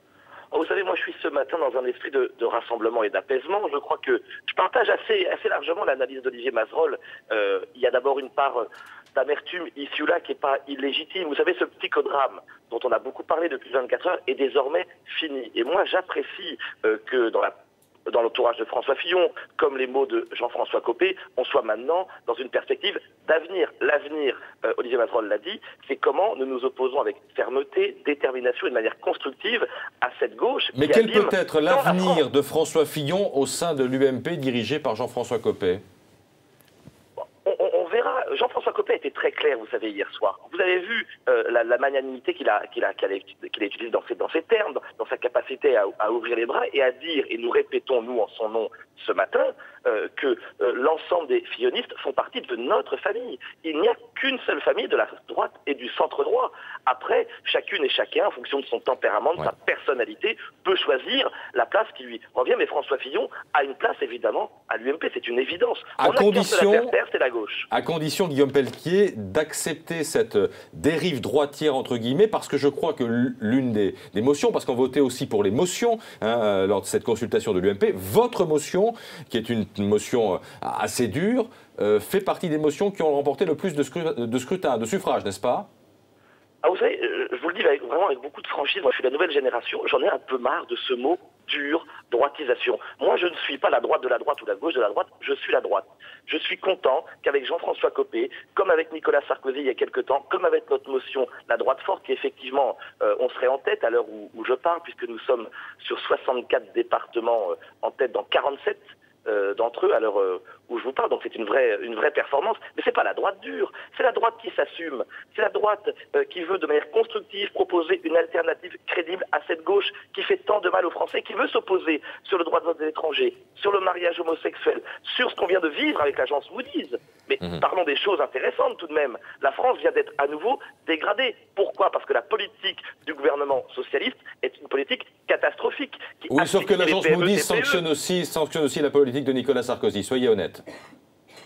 Oh, vous savez, moi je suis ce matin dans un esprit de, rassemblement et d'apaisement. Je crois que je partage assez, assez largement l'analyse d'Olivier Mazerolle. Euh, il y a d'abord une part d'amertume ici ou là qui n'est pas illégitime. Vous savez, ce psychodrame dont on a beaucoup parlé depuis 24 heures est désormais fini. Et moi j'apprécie euh, que dans la dans l'entourage de François Fillon, comme les mots de Jean-François Copé, on soit maintenant dans une perspective d'avenir. L'avenir, euh, Olivier Mazerol l'a dit, c'est comment nous nous opposons avec fermeté, détermination et de manière constructive à cette gauche. Mais quel peut être l'avenir de François Fillon au sein de l'UMP dirigé par Jean-François Copé? Jean-François Copé a été très clair, vous savez, hier soir. Vous avez vu euh, la, magnanimité qu'il a, qu'il a, qu'il utilisée dans ses, dans ses termes, dans, sa capacité à, ouvrir les bras et à dire, et nous répétons, nous, en son nom, ce matin, euh, que euh, l'ensemble des fillonistes font partie de notre famille. Il n'y a qu'une seule famille de la droite et du centre droit. Après, chacune et chacun, en fonction de son tempérament, de sa personnalité, peut choisir la place qui lui revient. Mais François Fillon a une place, évidemment, à l'UMP. C'est une évidence. À condition, c'est la gauche. À condition, Guillaume Pelletier, d'accepter cette dérive droitière, entre guillemets, parce que je crois que l'une des, motions, parce qu'on votait aussi pour les motions hein, euh, lors de cette consultation de l'UMP, votre motion, qui est une, motion euh, assez dure, euh, fait partie des motions qui ont remporté le plus de, de scrutins, de suffrages, n'est-ce pas? Ah, vous savez, je vous le dis vraiment avec beaucoup de franchise, moi je suis la nouvelle génération, j'en ai un peu marre de ce mot dur, droitisation. Moi je ne suis pas la droite de la droite ou la gauche de la droite, je suis la droite. Je suis content qu'avec Jean-François Copé, comme avec Nicolas Sarkozy il y a quelque temps, comme avec notre motion La droite forte, qui effectivement, euh, on serait en tête à l'heure où, je parle, puisque nous sommes sur 64 départements euh, en tête dans 47 euh, d'entre eux à l'heure euh, où je vous parle. Donc c'est une vraie, une vraie performance. Mais c'est pas la droite dure, c'est la droite qui s'assume. C'est la droite euh, qui veut de manière constructive proposer une alternative crédible à cette gauche qui fait tant de mal aux Français, qui veut s'opposer sur le droit de vote des étrangers, sur le mariage homosexuel, sur ce qu'on vient de vivre avec l'agence Moody's. Mais mhm. parlons des choses intéressantes tout de même. La France vient d'être à nouveau dégradée. Pourquoi? Parce que la politique du gouvernement socialiste est une politique catastrophique. Oui, sauf que l'agence Moody's sanctionne aussi, sanctionne aussi la politique de Nicolas Sarkozy. Soyez honnête.